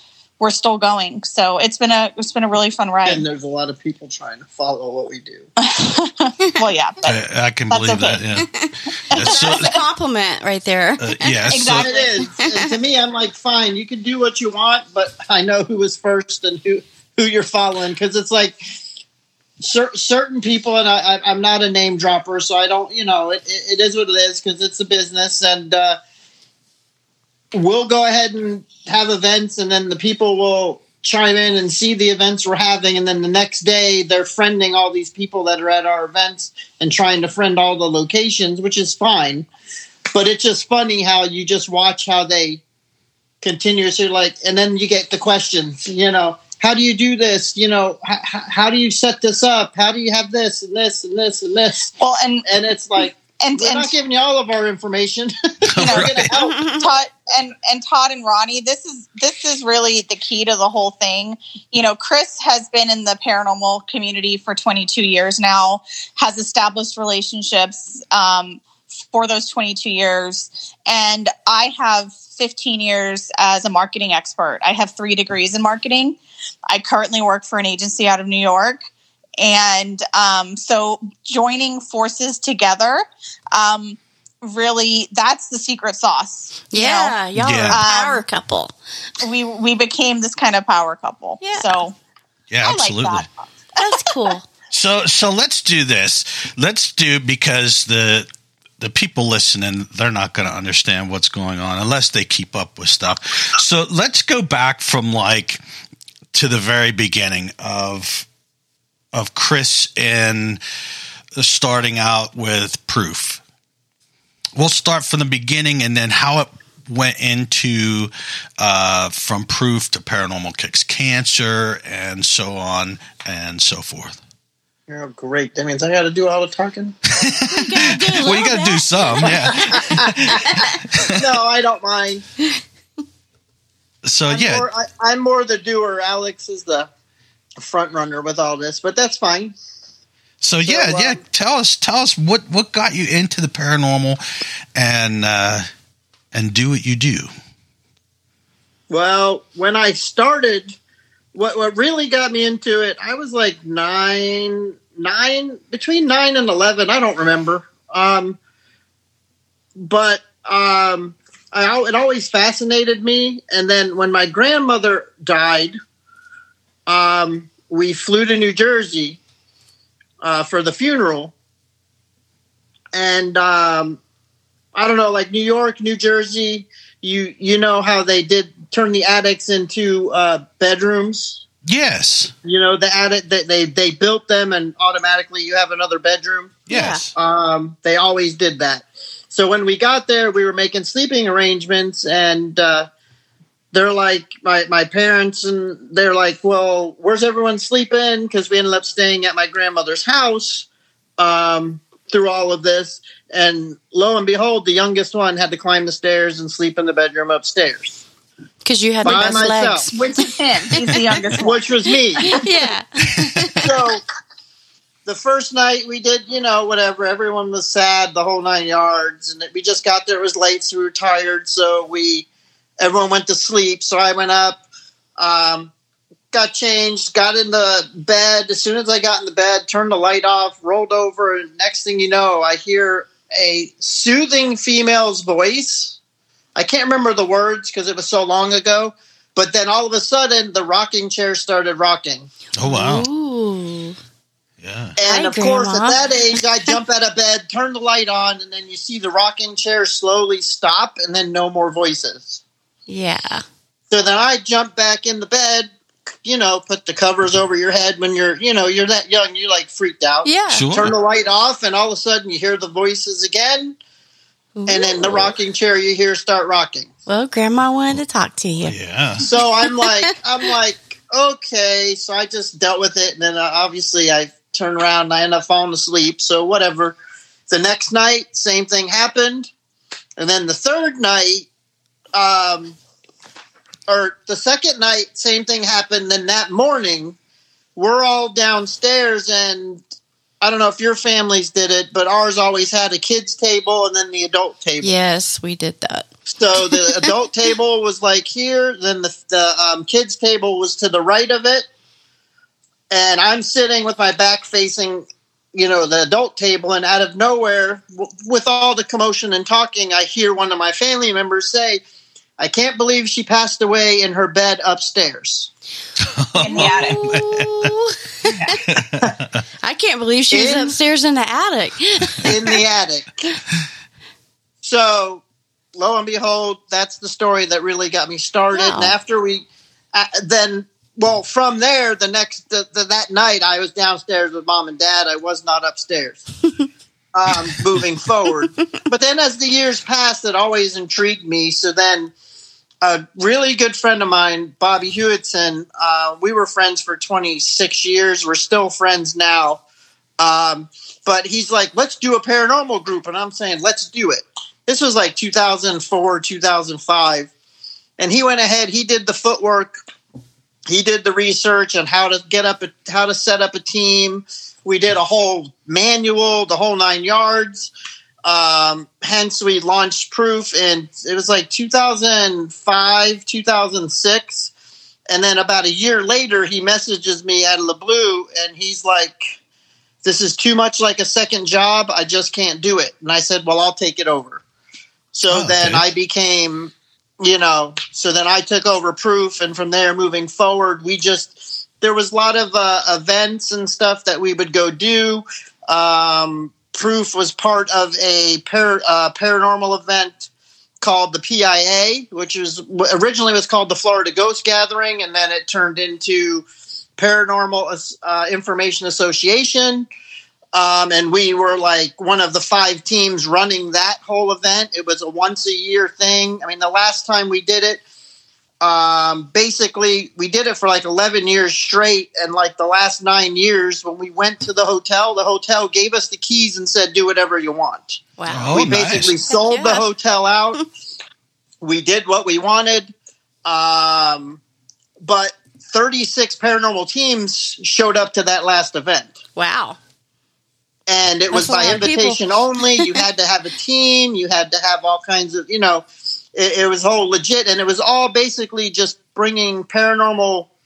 we're still going so it's been a it's been a really fun ride. And there's a lot of people trying to follow what we do. well yeah but I, I can That's believe okay. that. Yeah. Yeah, so, That's a compliment right there. uh, yeah. Exactly. It is. And to me, I'm like, fine, you can do what you want, but I know who was first and who who you're following because it's like cer- certain people, and I, I, I'm not a name dropper, so I don't, you know, it, it, it is what it is because it's a business, and uh, we'll go ahead and have events, and then the people will chime in and see the events we're having, and then the next day they're friending all these people that are at our events and trying to friend all the locations, which is fine. But it's just funny how you just watch how they continuously like and then you get the questions you know how do you do this? You know h- h- how do you set this up? How do you have this and this and this and this? Well and and it's like and, we're and not giving you all of our information. You know, We're gonna help. Todd, and and Todd and Ronnie, this is this is really the key to the whole thing. You know, Chris has been in the paranormal community for 22 years now, has established relationships um, for those 22 years, and I have 15 years as a marketing expert. I have three degrees in marketing. I currently work for an agency out of New York. And um, so joining forces together, um, really, that's the secret sauce. you know? Yeah, y'all Yeah. are a power Um, couple. we we became this kind of power couple. Yeah. So Yeah, I absolutely. like that. That's cool. So so let's do this. Let's do because the the people listening they're not going to understand what's going on unless they keep up with stuff. So let's go back from like to the very beginning of of Chris and starting out with proof. We'll start from the beginning and then how it went into uh, from proof to paranormal kicks cancer and so on and so forth. Oh, great. That means I got to do all the talking. well, you got to do some, yeah. no, I don't mind. So I'm yeah, more, I, I'm more the doer. Alex is the front runner with all this, but that's fine. So yeah, um, yeah. Tell us, tell us what what got you into the paranormal, and uh, and do what you do. Well, when I started, what what really got me into it, I was like nine, nine between nine and eleven. I don't remember. Um, but um, I it always fascinated me. And then when my grandmother died, um, we flew to New Jersey uh, for the funeral, and um, I don't know, like New York, New Jersey you you know how they did turn the attics into uh, bedrooms. Yes, You know the attic that they they built them and automatically you have another bedroom. yes, Um, they always did that. So when we got there, we were making sleeping arrangements, and uh, they're like my my parents, and they're like, "Well, where's everyone sleeping?" Because we ended up staying at my grandmother's house um, through all of this, and lo and behold, the youngest one had to climb the stairs and sleep in the bedroom upstairs, Because you had the By best myself. legs. which is him. He's the youngest one. which was me. Yeah. so the first night we did, you know, whatever. Everyone was sad, the whole nine yards, and we just got there. It was late, so we were tired. So we, everyone went to sleep. So I went up, um, got changed, got in the bed. As soon as I got in the bed, turned the light off, rolled over, and next thing you know, I hear a soothing female's voice. I can't remember the words because it was so long ago. But then all of a sudden, the rocking chair started rocking. Oh wow, Ooh. yeah, And Hi, of course, at that age, I jump out of bed, turn the light on, and then you see the rocking chair slowly stop, and then no more voices. Yeah. So then I jump back in the bed, you know, put the covers over your head when you're, you know, you're that young, you're like freaked out. Yeah. sure. Turn the light off, and all of a sudden you hear the voices again, and then the rocking chair you hear start rocking. Well, Grandma wanted to talk to you. Yeah, So I'm like, I'm like, okay. So I just dealt with it, and then uh, obviously I turn around and I end up falling asleep. So whatever. The next night, same thing happened, and then the third night, um, or the second night, same thing happened. Then that morning, we're all downstairs, and I don't know if your families did it, but ours always had a kids table and then the adult table. Yes, we did that. So the adult table was like here, then the, the um, kids table was to the right of it, and I'm sitting with my back facing, you know, the adult table, and out of nowhere, w- with all the commotion and talking, I hear one of my family members say, "I can't believe she passed away in her bed upstairs." in the attic. Ooh. I can't believe she was In- upstairs in the attic. in the attic. So, lo and behold, that's the story that really got me started. Wow. And after we, uh, then, well, from there, the next the, the, that night, I was downstairs with mom and dad. I was not upstairs. um, moving forward, but then as the years passed, it always intrigued me. So then. A really good friend of mine, Bobby Hewitson, uh, we were friends for 26 years. We're still friends now. Um, but he's like, let's do a paranormal group. And I'm saying, let's do it. this was like 2004, 2005. And he went ahead, he did the footwork, he did the research on how to get up, a, how to set up a team. We did a whole manual, the whole nine yards. Um, hence, we launched Proof, and it was like 2005, 2006. And then about a year later, he messages me out of the blue, and he's like, "This is too much like a second job. I just can't do it." And I said, "Well, I'll take it over." So Oh, then okay. I became, you know, so then I took over Proof, and from there, moving forward, we just there was a lot of uh, events and stuff that we would go do. Um, Proof was part of a uh, paranormal event called the PIA, which was originally was called the Florida Ghost Gathering, and then it turned into Paranormal uh, Information Association. Um, and we were like one of the five teams running that whole event. It was a once a year thing. I mean, the last time we did it, um, basically we did it for like 11 years straight. And like the last nine years, when we went to the hotel, the hotel gave us the keys and said, do whatever you want Wow. Oh, we nice. basically sold the hotel out. we did what we wanted. Um, but 36 paranormal teams showed up to that last event. Wow. And it was That's a by lot people. invitation only. You had to have a team. You had to have all kinds of, you know, it, it was all legit. And it was all basically just bringing paranormal